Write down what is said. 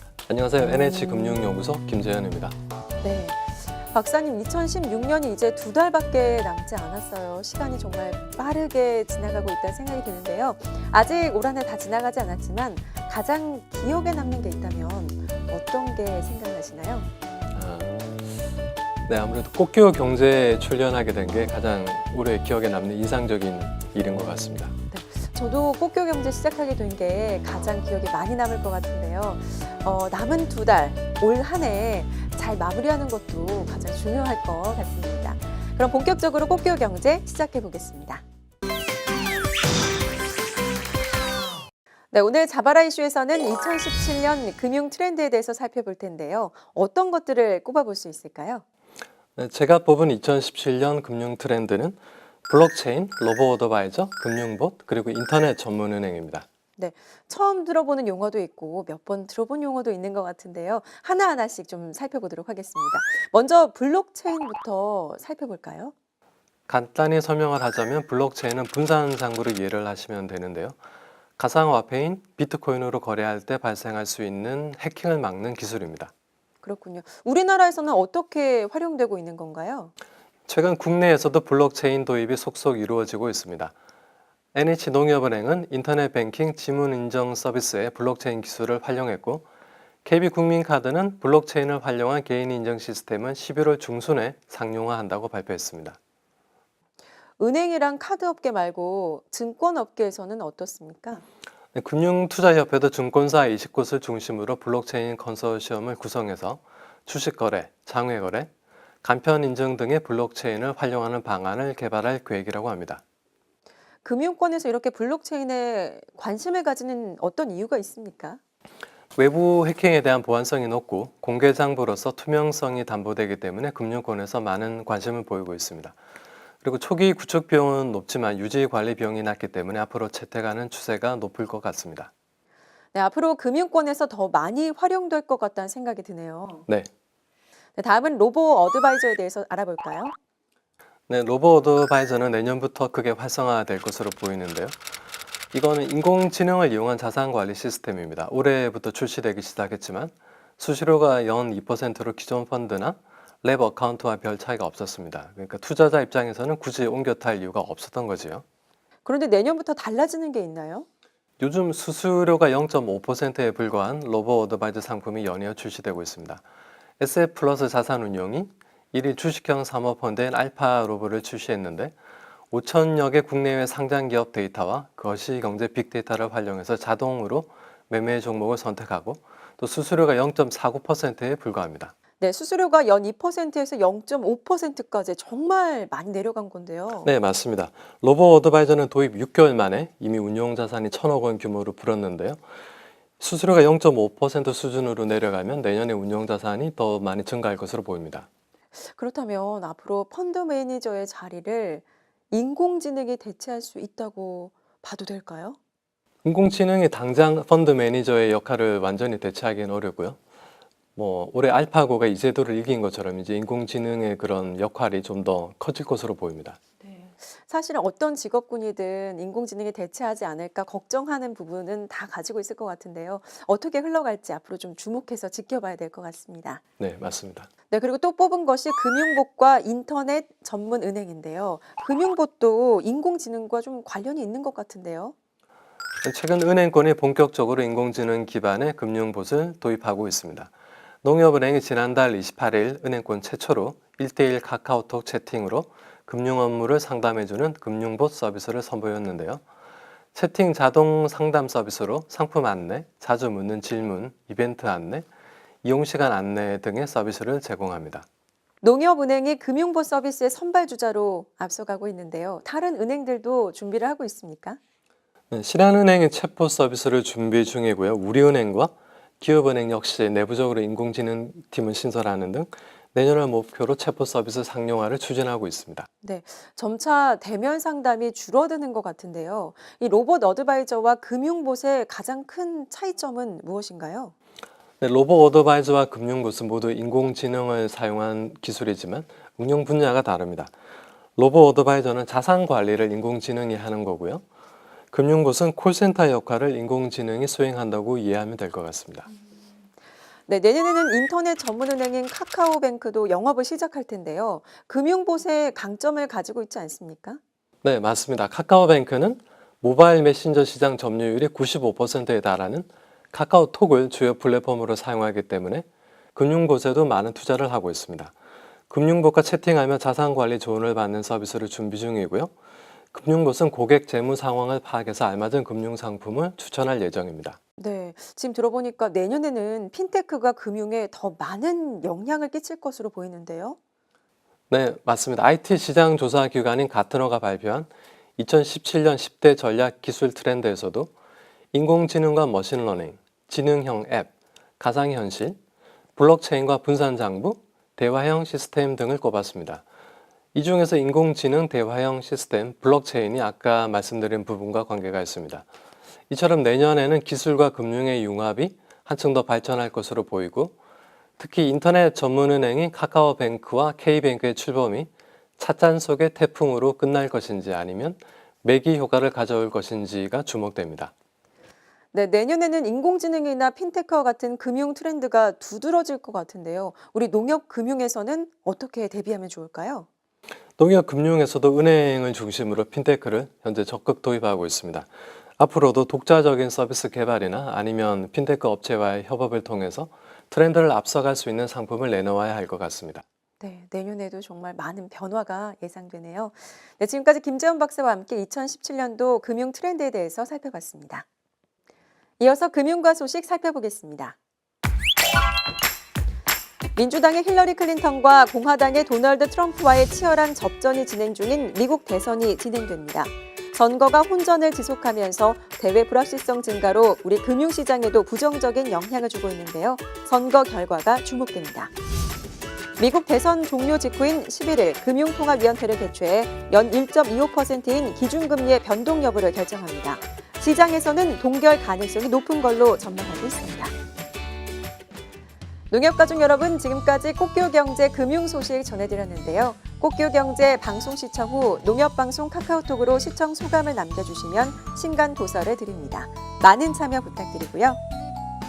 안녕하세요. NH금융연구소 김재현입니다. 네. 박사님 2016년이 이제 두 달밖에 남지 않았어요. 시간이 정말 빠르게 지나가고 있다는 생각이 드는데요. 아직 올 한 해 다 지나가지 않았지만 가장 기억에 남는 게 있다면 어떤 게 생각나시나요? 아, 네, 아무래도 꽃교 경제에 출연하게 된 게 가장 올해 기억에 남는 인상적인 일인 것 같습니다. 저도 꽃교 경제 시작하게 된 게 가장 기억에 많이 남을 것 같은데요. 어, 남은 두 달, 올 한 해 잘 마무리하는 것도 가장 중요할 것 같습니다. 그럼 본격적으로 꽃교 경제 시작해 보겠습니다. 네, 오늘 자바라 이슈에서는 2017년 금융 트렌드에 대해서 살펴볼 텐데요. 어떤 것들을 꼽아볼 수 있을까요? 네, 제가 뽑은 2017년 금융 트렌드는 블록체인, 로보 어드바이저, 금융봇, 그리고 인터넷 전문 은행입니다. 처음 들어보는 용어도 있고 몇 번 들어본 용어도 있는 것 같은데요. 하나하나씩 좀 살펴보도록 하겠습니다. 먼저 블록체인부터 살펴볼까요? 간단히 설명을 하자면 블록체인은 분산 장부를 이해를 하시면 되는데요. 가상화폐인 비트코인으로 거래할 때 발생할 수 있는 해킹을 막는 기술입니다. 그렇군요. 우리나라에서는 어떻게 활용되고 있는 건가요? 최근 국내에서도 블록체인 도입이 속속 이루어지고 있습니다. NH농협은행은 인터넷 뱅킹 지문 인정 서비스에 블록체인 기술을 활용했고 KB국민카드는 블록체인을 활용한 개인 인증 시스템은 11월 중순에 상용화한다고 발표했습니다. 은행이랑 카드 업계 말고 증권 업계에서는 어떻습니까? 네, 금융투자협회도 증권사 20곳을 중심으로 블록체인 컨소시엄을 구성해서 주식거래, 장외거래, 간편 인증 등의 블록체인을 활용하는 방안을 개발할 계획이라고 합니다. 금융권에서 이렇게 블록체인에 관심을 가지는 어떤 이유가 있습니까? 외부 해킹에 대한 보안성이 높고 공개 장부로서 투명성이 담보되기 때문에 금융권에서 많은 관심을 보이고 있습니다. 그리고 초기 구축 비용은 높지만 유지 관리 비용이 낮기 때문에 앞으로 채택하는 추세가 높을 것 같습니다. 네, 앞으로 금융권에서 더 많이 활용될 것 같다는 생각이 드네요. 네. 네, 다음은 로보 어드바이저에 대해서 알아볼까요? 네, 로보 어드바이저는 내년부터 크게 활성화될 것으로 보이는데요. 이거는 인공지능을 이용한 자산 관리 시스템입니다. 올해부터 출시되기 시작했지만 수수료가 연 2%로 기존 펀드나 랩 어카운트와 별 차이가 없었습니다. 그러니까 투자자 입장에서는 굳이 옮겨 탈 이유가 없었던 거지요. 그런데 내년부터 달라지는 게 있나요? 요즘 수수료가 0.5%에 불과한 로보 어드바이저 상품이 연이어 출시되고 있습니다. SF 플러스 자산운용이 1위 주식형 사모펀드인 알파 로보를 출시했는데 5천여 개 국내외 상장 기업 데이터와 거시 경제 빅데이터를 활용해서 자동으로 매매 종목을 선택하고 또 수수료가 0.49%에 불과합니다. 네, 수수료가 연 2%에서 0.5%까지 정말 많이 내려간 건데요. 네, 맞습니다. 로보 어드바이저는 도입 6개월 만에 이미 운용 자산이 천억 원 규모로 불었는데요. 수수료가 0.5% 수준으로 내려가면 내년에 운용 자산이 더 많이 증가할 것으로 보입니다. 그렇다면 앞으로 펀드 매니저의 자리를 인공지능이 대체할 수 있다고 봐도 될까요? 인공지능이 당장 펀드 매니저의 역할을 완전히 대체하기는 어렵고요. 뭐 올해 알파고가 이세도를 이긴 것처럼 이제 인공지능의 그런 역할이 좀 더 커질 것으로 보입니다. 네. 사실은 어떤 직업군이든 인공지능이 대체하지 않을까 걱정하는 부분은 다 가지고 있을 것 같은데요. 어떻게 흘러갈지 앞으로 좀 주목해서 지켜봐야 될 것 같습니다. 네, 맞습니다. 네, 그리고 또 뽑은 것이 금융봇과 인터넷 전문 은행인데요. 금융봇도 인공지능과 좀 관련이 있는 것 같은데요. 최근 은행권이 본격적으로 인공지능 기반의 금융봇을 도입하고 있습니다. 농협은행이 지난달 28일 은행권 최초로 1대1 카카오톡 채팅으로 금융 업무를 상담해주는 금융봇 서비스를 선보였는데요. 채팅 자동 상담 서비스로 상품 안내, 자주 묻는 질문, 이벤트 안내, 이용 시간 안내 등의 서비스를 제공합니다. 농협은행이 금융봇 서비스의 선발 주자로 앞서가고 있는데요. 다른 은행들도 준비를 하고 있습니까? 네, 신한은행의 챗봇 서비스를 준비 중이고요. 우리은행과 기업은행 역시 내부적으로 인공지능 팀을 신설하는 등 내년을 목표로 챗봇 서비스 상용화를 추진하고 있습니다. 네, 점차 대면 상담이 줄어드는 것 같은데요. 이 로봇 어드바이저와 금융봇의 가장 큰 차이점은 무엇인가요? 네, 로보 어드바이저와 금융봇은 모두 인공지능을 사용한 기술이지만 운영 분야가 다릅니다. 로보 어드바이저는 자산 관리를 인공지능이 하는 거고요. 금융봇은 콜센터 역할을 인공지능이 수행한다고 이해하면 될 것 같습니다. 네, 내년에는 인터넷 전문은행인 카카오뱅크도 영업을 시작할 텐데요. 금융봇의 강점을 가지고 있지 않습니까? 네, 맞습니다. 카카오뱅크는 모바일 메신저 시장 점유율이 95%에 달하는 카카오톡을 주요 플랫폼으로 사용하기 때문에 금융봇에도 많은 투자를 하고 있습니다. 금융봇과 채팅하며 자산 관리 조언을 받는 서비스를 준비 중이고요. 금융봇은 고객 재무 상황을 파악해서 알맞은 금융 상품을 추천할 예정입니다. 네, 지금 들어보니까 내년에는 핀테크가 금융에 더 많은 영향을 끼칠 것으로 보이는데요. 네, 맞습니다. IT 시장 조사 기관인 가트너가 발표한 2017년 10대 전략 기술 트렌드에서도 인공지능과 머신러닝, 지능형 앱, 가상현실, 블록체인과 분산 장부, 대화형 시스템 등을 꼽았습니다. 이 중에서 인공지능 대화형 시스템, 블록체인이 아까 말씀드린 부분과 관계가 있습니다. 이처럼 내년에는 기술과 금융의 융합이 한층 더 발전할 것으로 보이고 특히 인터넷 전문은행인 카카오뱅크와 K뱅크의 출범이 찻잔 속의 태풍으로 끝날 것인지 아니면 매기 효과를 가져올 것인지가 주목됩니다. 네, 내년에는 인공지능이나 핀테크와 같은 금융 트렌드가 두드러질 것 같은데요. 우리 농협 금융에서는 어떻게 대비하면 좋을까요? 농협 금융에서도 은행을 중심으로 핀테크를 현재 적극 도입하고 있습니다. 앞으로도 독자적인 서비스 개발이나 아니면 핀테크 업체와의 협업을 통해서 트렌드를 앞서갈 수 있는 상품을 내놓아야 할 것 같습니다. 네, 내년에도 정말 많은 변화가 예상되네요. 네, 지금까지 김재원 박사와 함께 2017년도 금융 트렌드에 대해서 살펴봤습니다. 이어서 금융과 소식 살펴보겠습니다. 민주당의 힐러리 클린턴과 공화당의 도널드 트럼프와의 치열한 접전이 진행 중인 미국 대선이 진행됩니다. 선거가 혼전을 지속하면서 대외 불확실성 증가로 우리 금융시장에도 부정적인 영향을 주고 있는데요. 선거 결과가 주목됩니다. 미국 대선 종료 직후인 11일 금융통화위원회를 개최해 연 1.25%인 기준금리의 변동 여부를 결정합니다. 시장에서는 동결 가능성이 높은 걸로 전망하고 있습니다. 농협가족 여러분, 지금까지 꽃교경제 금융 소식 전해드렸는데요. 꽃교경제 방송 시청 후 농협방송 카카오톡으로 시청 소감을 남겨주시면 신간 도서를 드립니다. 많은 참여 부탁드리고요.